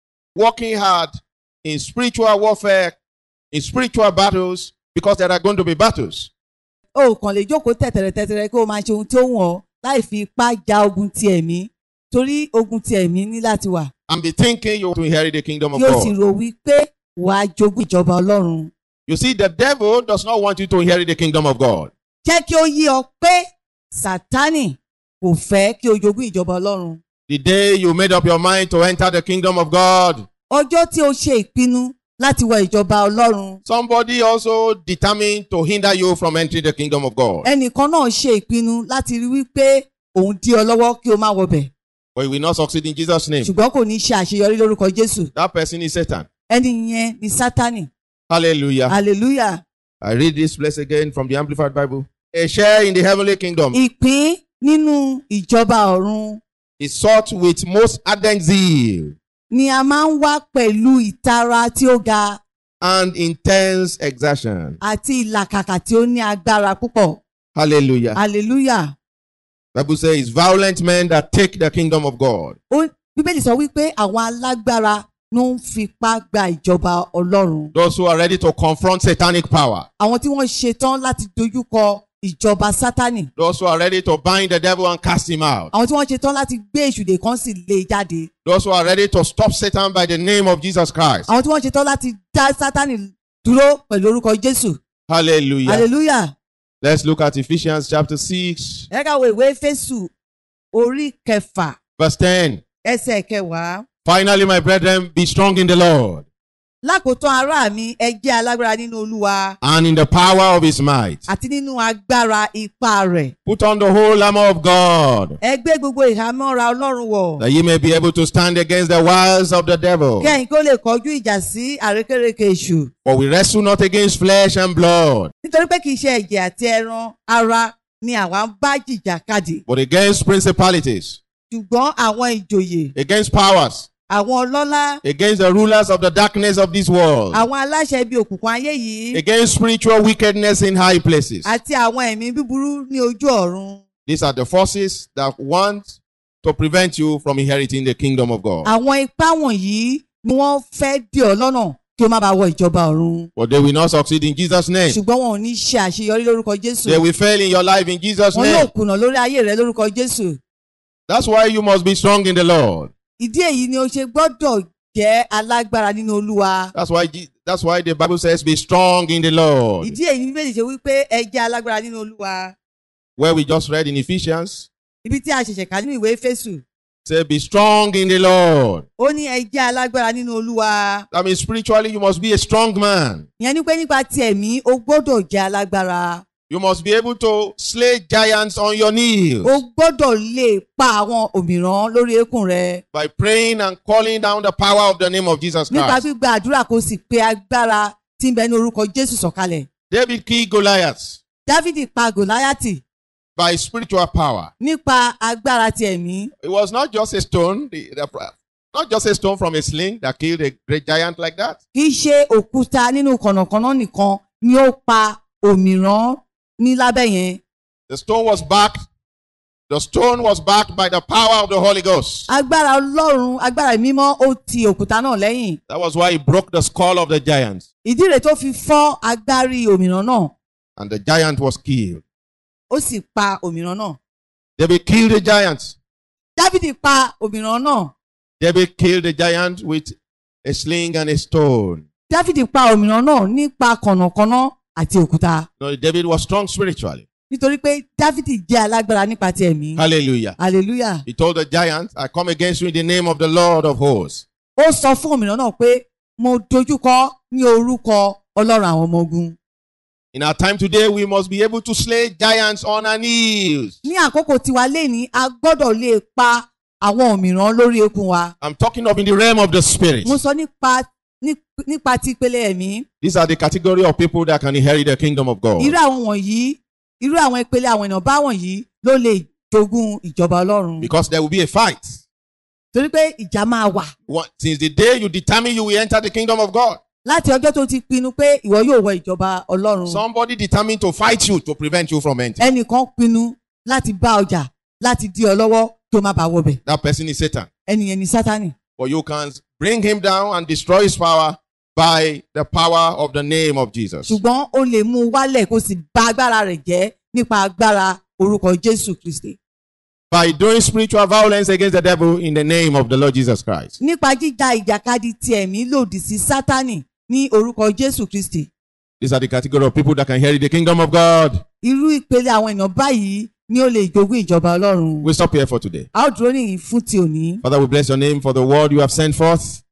working hard in spiritual warfare, in spiritual battles, because there are going to be battles. o kàn lè jókòó tẹ̀tẹ̀rẹ̀tẹ̀tẹ̀rẹ̀ kí o máa ṣe ohun tí ó wọ̀n ọ́ láì fi ipá ja ogun ti ẹ̀mí torí ogun ti ẹ̀mí ní láti wà And be thinking you will inherit the kingdom of yóò sì God. rò wípé wà á jogún ìjọba ọlọ́run. You see, the devil does not want you to inherit the kingdom of God. jẹ́ kí ó yí ọ pé sátánì kò fẹ́ kí o jogún ìjọba ọlọ́run. The day you made up your mind to enter the kingdom of God, ọjọ́ tí o ṣe ìpinnu láti wọ ìjọba ọlọ́run somebody also determined to hinder you from entering the kingdom of God. ẹnìkan náà ṣe ìpinnu láti rí wípé òun dí ọ lọ́wọ́ kí o má wọbẹ̀ But you will not succeed in Jesus' name. ṣùgbọ́n kò ní ṣe àṣeyọrí lórúkọ jésù That person is Satan. ẹni yẹn ni sátánì Hallelujah. hallelujah. I read this place again from the Amplified Bible. A share in the heavenly kingdom ìpín nínú ìjọba ọ̀run is sought with most ardent zeal ni a máa ń wá pẹ̀lú ìtara tí ó ga and intense exertion. àti ìlàkàkà tí ó ní agbára púpọ̀ Hallelujah. hallelujah Bible says violent men that take the kingdom of God. ó bíbélì sọ wípé àwọn alágbára ló ń fipá gba ìjọba ọlọ́run Those who are ready to confront satanic power. àwọn tí wọ́n ṣetán láti dojúkọ ìjọba sátánì Those who are ready to bind the devil and cast him out. àwọn tí wọ́n ṣetán láti gbé èṣùdè kan sì lé e jáde Those who are ready to stop Satan by the name of Jesus Christ. àwọn tí wọ́n ṣetán láti dá sátánì dúró pẹ̀lú orúkọ jésù Hallelujah. hallelujah. Let's look at Ephesians chapter 6, ẹ ká wo ìwé fésù orí kẹfà verse 10. ẹsẹ̀ kẹwàá Finally, my brethren, be strong in the Lord lákòótán ará mi ẹ jẹ́ alágbára nínú olúwa and in the power of his might. àti nínú agbára ipá rẹ̀. Put on the whole armor of God, ẹ gbé gbogbo ìhámọ́ra ọlọ́run wọ̀. that ye may be able to stand against the wiles of the devil. kẹ́yìn kó lè kọjú ìjà sí àrékérekè èṣù. For we wrestle not against flesh and blood, nítorí pé kì í ṣe ẹ̀jẹ̀ àti ẹran ara ni àwa ń bá jìjàkadì but against principalities, ṣùgbọ́n àwọn ìjòyè against powers, àwọn ọlọ́lá against the rulers of the darkness of this world, àwọn aláṣẹ ibi òkùnkùn ayé yìí against spiritual wickedness in high places. àti àwọn ẹ̀mí búburú ní ojú ọ̀run. These are the forces that want to prevent you from inheriting the kingdom of God. àwọn ipá wọ̀nyí ni wọ́n fẹ́ dí ọ lọ́nà kí o má bàa wọ ìjọba ọ̀run But they will not succeed in Jesus' name. ṣùgbọ́n wọn ò ní ṣe àṣeyọrí lórúkọ Jésù They will fail in your life in Jesus' wọn yóò name. kùnà lórí ayé rẹ lórúkọ Jésù That's why you must be strong in the Lord. ìdí èyí ni o ṣe gbọ́dọ̀ jẹ́ alágbára nínú Olúwa That's why Je- that's why the Bible says be strong in the Lord. ìdí èyí ni bíbélì ṣe wípé ẹ jẹ́ alágbára nínú Olúwa. Where we just read in Ephesians, ibi tí a ṣẹ̀ṣẹ̀ kà nínú ìwé Éfésù say be strong in the Lord. ó ní ẹ jẹ́ alágbára nínú olúwa That means spiritually you must be a strong man. ìyẹn ni pé nípa ti ẹ̀mí o gbọ́dọ̀ jẹ́ alágbára You must be able to slay giants on your knees o gbọ́dọ̀ lè pa àwọn òmíràn lórí eékún rẹ by praying and calling down the power of the name of Jesus nípa Christ. gbígba àdúrà kó o sì pe agbára tí ń bẹ ní orúkọ Jésù sọ̀kalẹ̀ David killed Goliath Dáfídì pa Gòláyátì by spiritual power. nípa agbára ti ẹ̀mí It was not just a stone, the- the- not just a stone from a sling that killed a great giant like that. kì í ṣe òkúta nínú kànnàkànnà nìkan ni ó pa òmíràn ní lábẹ́ yẹn The stone was backed. The stone was backed by the power of the Holy Ghost. agbára Ọlọ́run agbára mímọ́ ó ti òkúta náà lẹ́yìn That was why he broke the skull of the giant, ìdí rẹ̀ tó fi fọ́ agbárí òmíràn náà and the giant was killed. ó sì pa òmíràn náà David killed the giant. dávidi pa òmíràn náà David killed the giant with a sling and a stone. dávidi pa òmíràn náà nípa kànnàkànnà àti òkúta No, David was strong spiritually. nítorí pé dávidi jẹ́ alágbára nípa ti ẹ̀mí Hallelujah. hallelujah He told the giant, I come against you in the name of the Lord of hosts. ó sọ fún òmíràn náà pé mo dojúkọ ní orúkọ ọlọ́run àwọn ọmọ ogun In our time today, we must be able to slay giants on our knees. ní àkókò tiwa lẹ́ni a gbọ́dọ̀ lè pa àwọn òmíràn lórí eékún wa I'm talking of in the realm of the spirit. mo sọ nípa ní- nípa ti ìpele ẹ̀mí These are the category of people that can inherit the kingdom of God. irú àwọn wọ̀nyí irú àwọn ìpele àwọn ènìyàn bá wọ̀nyí ló lè jogún ìjọba ọlọ́run Because there will be a fight. torí pé ìjà máa wà What- Since the day you determine you will enter the kingdom of God, láti ọjọ́ tó ti pinnu pé ìwọ yóò wọ ìjọba ọlọ́run somebody determined to fight you to prevent you from entering. ẹnìkan pinnu láti bá ọjà láti dí ọ lọ́wọ́ kí o má bàa wọbẹ̀ That person is Satan. ẹnìyẹn ni sátánì But you can bring him down and destroy his power by the power of the name of Jesus. ṣùgbọ́n o lè mú un wálẹ̀ kó o sì bà agbára rẹ̀ jẹ́ nípa agbára orúkọ jésù kristi By doing spiritual violence against the devil in the name of the Lord Jesus Christ. nípa jíjà ìjàkadì ti ẹ̀mí lòdì sí sátánì ní orúkọ jésù kristi These are the category of people that can inherit the kingdom of God. irú ìpele àwọn ènìyàn báyìí ni ó lè jogún ìjọba ọlọ́run We stop here for today. a ó dúró nìyí fún ti òní Father, we bless your name for the word you have sent forth.